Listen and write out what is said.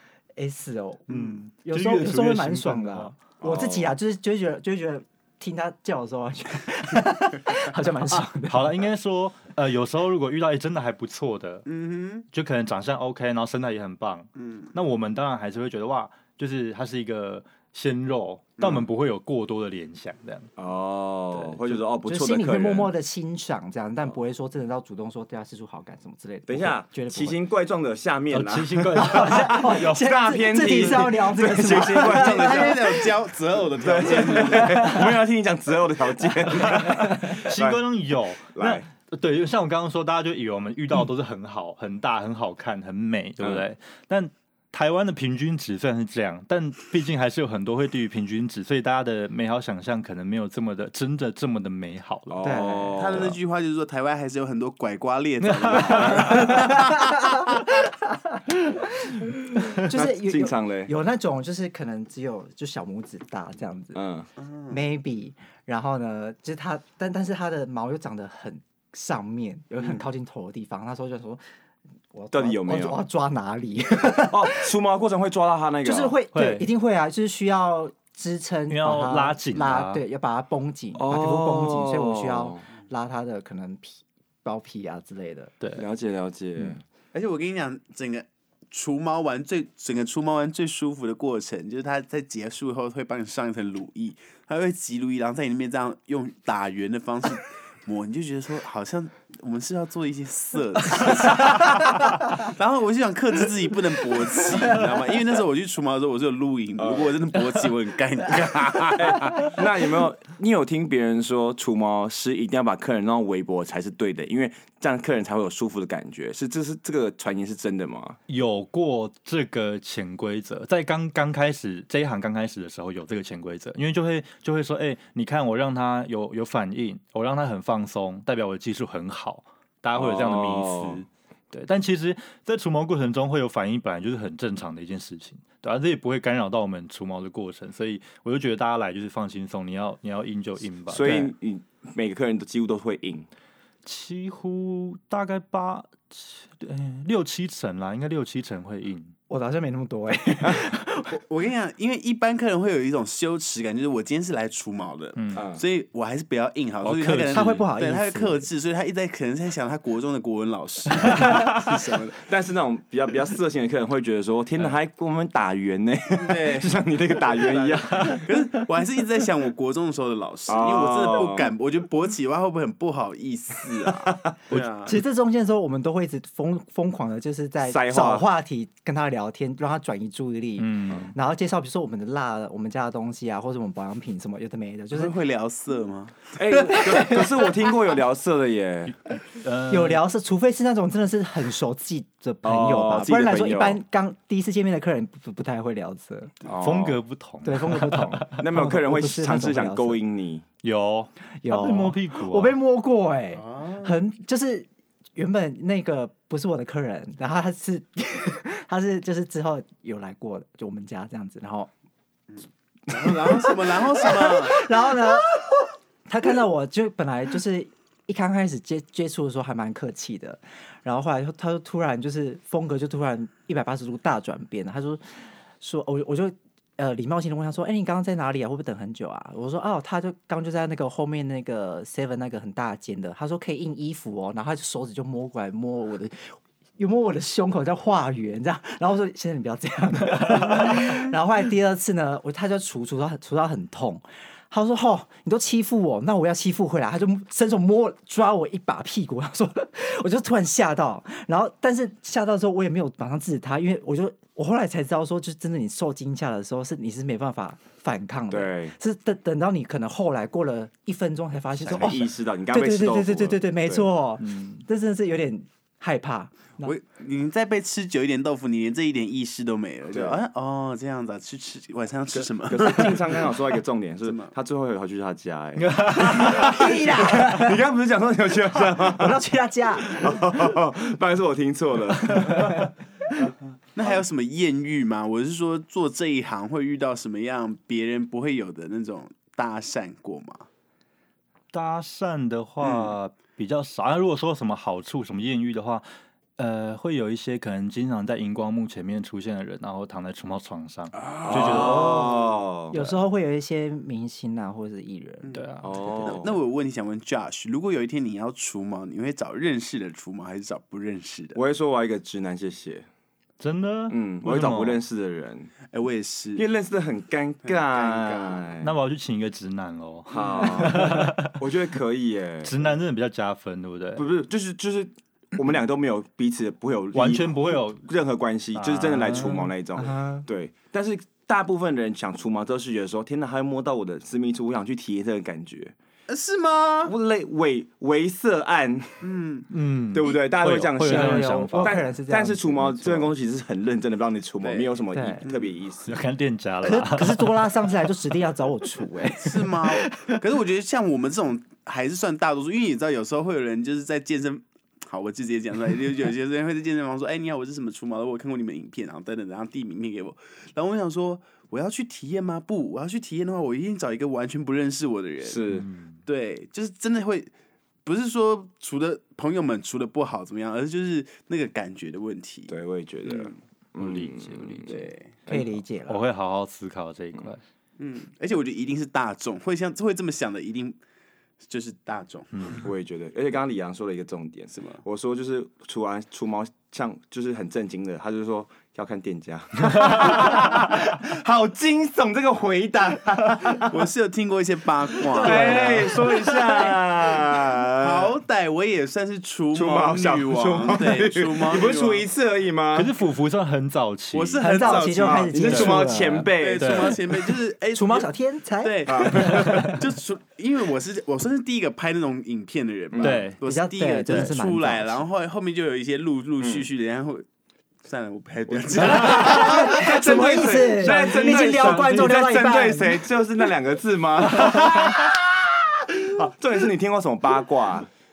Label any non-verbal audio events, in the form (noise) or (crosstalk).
S 哦，嗯，有就时候越哦除有嗯时候越会蛮兴奋哦哦爽的啊、我自己啊，就是就会觉得就会觉得听他叫的时候， (laughs) 觉得好像蛮爽的。好了，应该说，呃，有时候如果遇到真的还不错的，嗯就可能长相 OK，然后身材也很棒，哼，嗯，那我们当然还是会觉得哇，就是它是一个鲜肉，嗯但我们不会有过多的联想这样。哦，对会觉得哦 (laughs) 不就错是的心里客会人。默默的欣赏这样，但不会说真的到主动说对他示出好感什么之类的。等一不会下绝对，不奇会。形怪状的下面哦，啦，奇形怪状，有现在 (laughs) 大这偏这题题是要聊这对个是 (laughs) 奇吗？形怪状的他下现。面在有 (laughs) 交择偶的条件，我们要听你讲择偶的条件。 (laughs) 奇形怪状有。那呃来对，就像我刚刚说，大家就以为我们遇到的都是很好、很大、很好看、很美，对不嗯对？但台湾的平均值虽然是这样，但毕竟还是有很多会低于平均值，所以大家的美好想象可能没有这么的真的这么的美好了。哦，他的那句话就是说，台湾还是有很多拐瓜裂 (laughs) 枣的人。就那是有进有场嘞，有那种就是可能只有就小拇指大这样子、 (laughs) 嗯，嗯 m a y b e 然后呢，就是它，但但是它的毛又长得很上面，有很靠近头的地方，那时候就想说。我要嗯到底抓有没我要有我要抓哪里？哦，除毛过程会抓到他那个哦， (laughs) 就是会，会，对一定会啊，就是需要支撑，因为要把它拉紧啊拉，对，要把它绷紧，哦把皮肤绷紧，所以我需要拉它的可能皮包皮啊之类的。对，了解了嗯解。而且我跟你讲，整个除毛完最整个除毛完最舒服的过程，就是他在结束后会帮你上一层乳液，他会挤乳液，然后在你那边这样用打圆的方式抹，你就觉得说好像我们是要做一些色的事情， (laughs) 然后我就想克制自己不能勃起，你知道吗？因为那时候我去除毛的时候我是有录影的，如果我真的勃起，我很尴尬。 (laughs) 那有没有你有听别人说除毛师一定要把客人弄到围脖才是对的，因为这样客人才会有舒服的感觉？是这是这个传言是真的吗？有过这个潜规则，在刚刚开始这一行刚开始的时候有这个潜规则，因为就会就会说，哎、你看我让他有有反应，我让他很放松，代表我的技术很好，大家会有这样的迷思。哦对，但其实，在除毛过程中会有反应，本来就是很正常的一件事情，对啊，这也不会干扰到我们除毛的过程，所以我就觉得大家来就是放轻松，你要你要硬就硬吧。所对以你每个客人都几乎都会硬。几乎大概八七呃六七成啦，应该六七成会硬。我好像没那么多哎、我跟你讲，因为一般客人会有一种羞耻感，就是我今天是来除毛的，啊嗯，所以我还是不要硬好，哦所以他可克能制他会不好意对，思他会克制，所以他一直在可能在想他国中的国文老师是什么的，但是那种比较比较色情的客人会觉得说：“天哪，嗯还跟我们打圆呢，对 (laughs) 就。像你那个打圆一 (laughs) 样。可是我还是一直在想我国中的时候的老师，因为我真的不敢，我觉得勃起的话会不会很不好意思 (laughs) 啊？对啊其，实这中间的时候，我们都会一直疯疯狂的，就是在塞话找话题跟他聊天，让他转移注意力，嗯，然后介绍比如说我们的辣的、我们家的东西啊，或者我们保养品什么有的没的，就就是嗯是会聊色吗？”哎，可可是我听过有聊色的 (laughs) 耶，呃有聊是，除非是那种真的是很熟自己的朋友吧，哦自己不的然来说朋一友般刚第一次见面的客人不不不太会聊这，哦风格不同。对，风格不同。 (laughs) 那没有客人会 (laughs) 我不是那尝种试想勾引你，有有他被摸屁股啊、 (laughs) 我被摸过哎、啊，很就是原本那个不是我的客人，然后他是 (laughs) 他是就是之后有来过的，就我们家这样子，然后然 (laughs) 后然后什么，然后什么？ (laughs) 然后呢，他看到我就本来就是一刚开始接接触的时候还蛮客气的，然后后来他就突然就是风格就突然一百八十度大转变了，他说说我我就。呃，礼貌性的问他说：“哎、你刚刚在哪里啊？会不会等很久啊？”我说：“哦，他就刚刚就在那个后面那个 Seven 那个很大间的。”他说：“可以印衣服哦。”然后他就手指就摸过来摸我的，有摸我的胸口在画圆这样， (laughs) 然后我说先生你不要这样。 (laughs) 然后后来第二次呢，我他就除除到很除到很痛，他说吼、你都欺负我，那我要欺负回来。他就伸手摸抓我一把屁股，他 (laughs) 说我就突然吓到，然后但是吓到之后我也没有马上制止他，因为我就我后来才知道说，就是真的你受惊吓的时候是你是没办法反抗的。对，是等等到你可能后来过了一分钟才发现才会说哦，意识到你刚刚对被对吃对豆腐对了。对对对对，嗯没错，这真的是有点害怕。(laughs) 那 (laughs) 我你再被吃久一点豆腐，你连这一点意识都没了，就对啊哦这样子啊，吃吃晚上要吃什么？可是静昌刚好说到一个重 (laughs) 点，是他最后有回去他家哎、屁啦！ (laughs) (laughs) 你刚刚不是讲说你有去他家吗？我要去他家， (laughs) 不然是我听错了。 (laughs) 那还有什么艳遇吗？我是说做这一行会遇到什么样别人不会有的那种搭讪过吗？搭讪的话、比较少。啊如果说什么好处、什么艳遇的话，呃，会有一些可能经常在荧光幕前面出现的人，然后躺在除毛床上，就觉得哦，哦 (laughs) 有时候会有一些明星啊，或者是艺人，对啊，哦，那我问你想问 Josh，如果有一天你要除毛，你会找认识的除毛，还是找不认识的？我会说我要一个直男，谢谢。真的，嗯，我会找不认识。识的人，哎、我也是因为。认识的很尴尬。那我要去请一个直男喽，好，我觉得可以耶。直男真的比较加分，对不对？不是，就是就是，我们两个都没有彼此不会有利益完全不会有任何关系，就是真的来除毛那一种。啊，对，但是大部分人想除毛都是觉得说，天哪，他会摸到我的私密处，我想去体验这个感觉。呃是吗？我类猥猥色案，嗯，对不对？大家都会这样会有有想这种。啊有想法我但可能哦是这样子，但是除毛没错这份工其实是很认真的，让你除毛，对没有什么对意特别意思要。看店家了可吧。是 (laughs) 可是多拉上次来就指定要找我除哎、 (laughs) 是吗？可是我觉得像我们这种还是算大多数，因为你知道有时候会有人就是在健身，好，我直接讲出来，就有些人会在健身房说：“哎、你好，我是什么除毛的，我有看过你们影片，然后等等，然后递名片给我。”然后我想说，我要去体验吗？不，我要去体验的话，我一定找一个完全不认识我的人。是，对，就是真的会，不是说除了朋友们除了不好怎么样，而是就是那个感觉的问题。对，我也觉得。嗯我嗯理解，我理解。对，可以理解我了。会好好思考这一块。嗯，而且我觉得一定是大众会像会这么想的，一定就是大众。我也觉得，而且刚刚李阳说了一个重点，是吗我说就是除完除毛像就是很震惊的，他就说要看店 (laughs) 家，好惊悚这个回答， (laughs) 我是有听过一些八卦，呃对，说一下，好歹我也算是除 (laughs) 除毛小女除王，毛对，女除毛，你不是除一次，次而已吗可？是腐腐算很早期，我是 (laughs) 很早早期就开始你接是触除毛了前辈对，除毛前辈就是 (laughs) 哎，除毛小天才，，对，啊 (laughs) 就除，因为我是我算是第一个拍那种影片的人嘛，对我比是较第一个对真的是蛮出来，早期嗯然后后来后面就有一些陆陆续续的，然后算了，我不太不要 (laughs) 讲，什么意思？在针对你已经撩观众你撩到在一针对半，谁？就是那两个字吗？好，重点是你听过什么八卦？